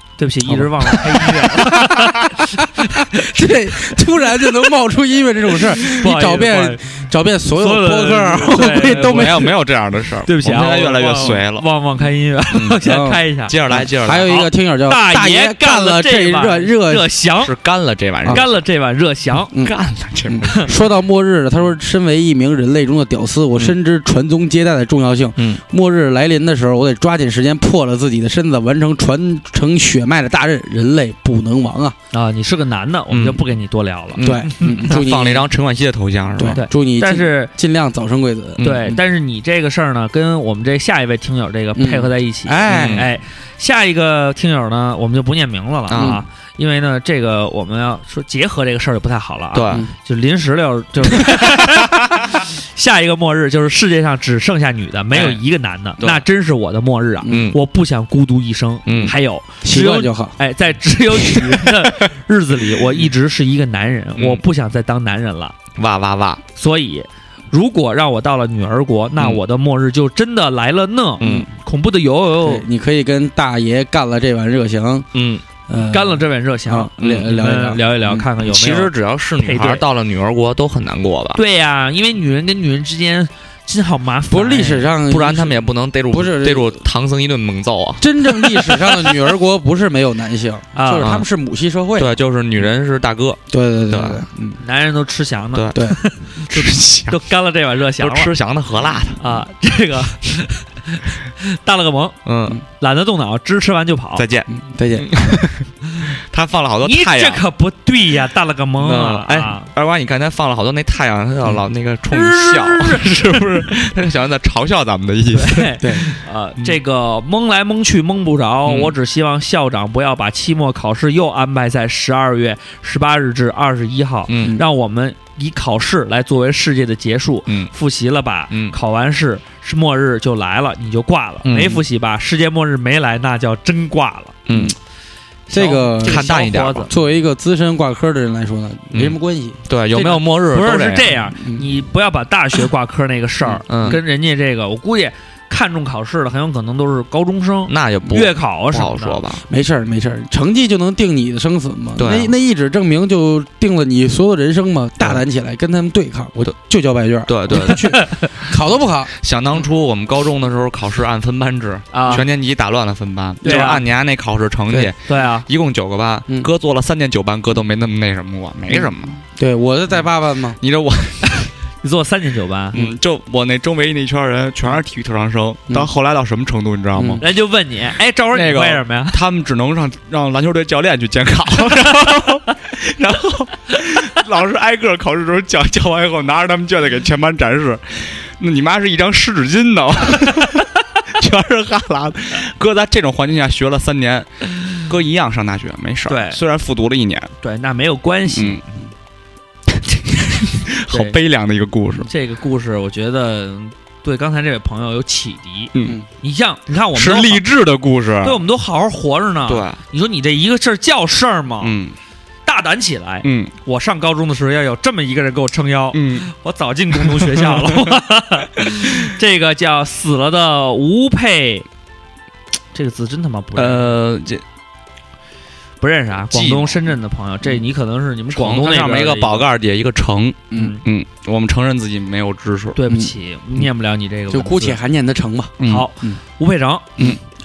对不起，一直忘了开音乐了。这突然就能冒出音乐这种 事儿，不好你意找思不好意遍思找遍所有所有播的客，我估计对都没没有没有这样的事儿，对不起啊，我们现在越来越忘随了，忘忘开音乐，嗯先开一下。接着来，接着来，还有一个听友叫哦大爷干了这热碗热热翔，啊是干了这玩意儿，干了这碗热翔。嗯干了这玩意儿， 说到末日了，他说：“身为一名人类中的屌丝，我深知传宗接代的重要性。嗯，末日来临的时候，我得抓紧时间破了自己的身子，完成传承血脉的大任。人类不能亡啊！啊，你是个男的，我们就不跟你多聊了。嗯对，嗯他祝你放了一张陈冠希的头像是吧？对对祝你尽，但是尽量早生贵子。嗯对，但是你这个事儿呢，跟我们这下一位听友这个嗯配合在一起。哎嗯哎，下一个听友呢，我们就不念名字了啊，因为呢，这个我们要说结合这个事儿就不太好了啊。对嗯就临时了，就是 下一个末日，就是世界上只剩下女的，没有哎一个男的，对那真是我的末日啊！嗯我不想孤独一生。嗯还有习只惯有就好。哎，在只有女人的日子里，我一直是一个男人，嗯我不想再当男人了。哇哇哇，所以，如果让我到了女儿国，那嗯我的末日就真的来了呢。嗯，恐怖的有有对有，你可以跟大爷干了这碗热翔，嗯，呃，干了这碗热啊翔，，聊嗯聊一聊嗯聊一聊，嗯看看有没有。其实只要是女配孩对到了女儿国都很难过吧？对呀、因为女人跟女人之间真好麻烦。不是历史上，哎不然他们也不能逮住不是逮住唐僧一顿猛揍啊！真正历史上的女儿国不是没有男 性，啊就是他们是母系社会。对，就是女人是大哥，对对对对对，嗯。”啊男人都吃翔呢，对对，吃翔都干了这碗热翔都了吃翔的喝辣的，啊！这个大了个萌，嗯，懒得动脑，汁吃完就跑再。见。嗯，再见。他放了好多你啊太这阳，可不对呀，大了个萌嗯啊！，哎嗯啊，二瓜，你看他放了好多那太阳，他要老那个冲你笑， 是不是？他就想在嘲笑咱们的意思。对对，呃，这个蒙来蒙去蒙不着，嗯我只希望校长不要把期末考试又安排在十二月十八日至二十一号，嗯让我们以考试来作为世界的结束。嗯复习了吧？嗯考完试是末日就来了，你就挂了。嗯没复习吧？世界末日没来，那叫真挂了。嗯，这个嗯小看淡一点吧小伙子作为一个资深挂科的人来说呢，嗯没什么关系。对，有没有末日？不是都是这样，嗯你不要把大学挂科那个事儿嗯跟人家这个，我估计看重考试的很有可能都是高中生、那嗯就不月考啊不什好么说的。吧。没事儿，没事儿，成绩就能定你的生死嘛。对啊那那一纸证明就定了你所有人生嘛。大胆起来，跟他们对抗，我对就交白卷儿，对对我不去， 考都不考。想当初我们高中的时候，考试按分班制，啊全年级打乱了分班，就对啊是按你家那考试成绩对，对啊，一共九个班嗯，哥做了三年九班，哥都没那么那什么过，嗯没什么。对，我是在八班嘛。你这我，你做三年九班，嗯， 就我那周围那圈人全是体育特长生，嗯到后来到什么程度你知道吗？嗯人就问你，哎，赵文那你个为什 么呀？他们只能让让篮球队教练去监考， 然后然后老师挨个考试的时候叫叫完以后，拿着他们卷子给全班展示。那你妈是一张湿纸巾呢， 全是哈喇子。哥在这种环境下学了三年，哥一样上大学没事儿。对虽然复读了一年，对，那没有关系。嗯，好悲凉的一个故事。这个故事我觉得对刚才这位朋友有启迪。嗯，你像，你看我们是都好励，志的故事。对，我们都好啊好活着呢。，对，你说你这一个事儿叫事儿吗？嗯大胆起来！嗯我上高中的时候要有这么一个人给我撑腰，嗯，我早进工农学校 了。 这个叫死了的吴佩，这个字真他妈不认、呃，这不认识啊！记嗯广东深圳的朋友，这你可能是你们广东那上边面的一个宝，盖儿，底下一个城。嗯，嗯，我们承认自己没有知识。对不起，嗯念不了你这个文字，就姑且还念得成吧。嗯好嗯。吴佩成，嗯，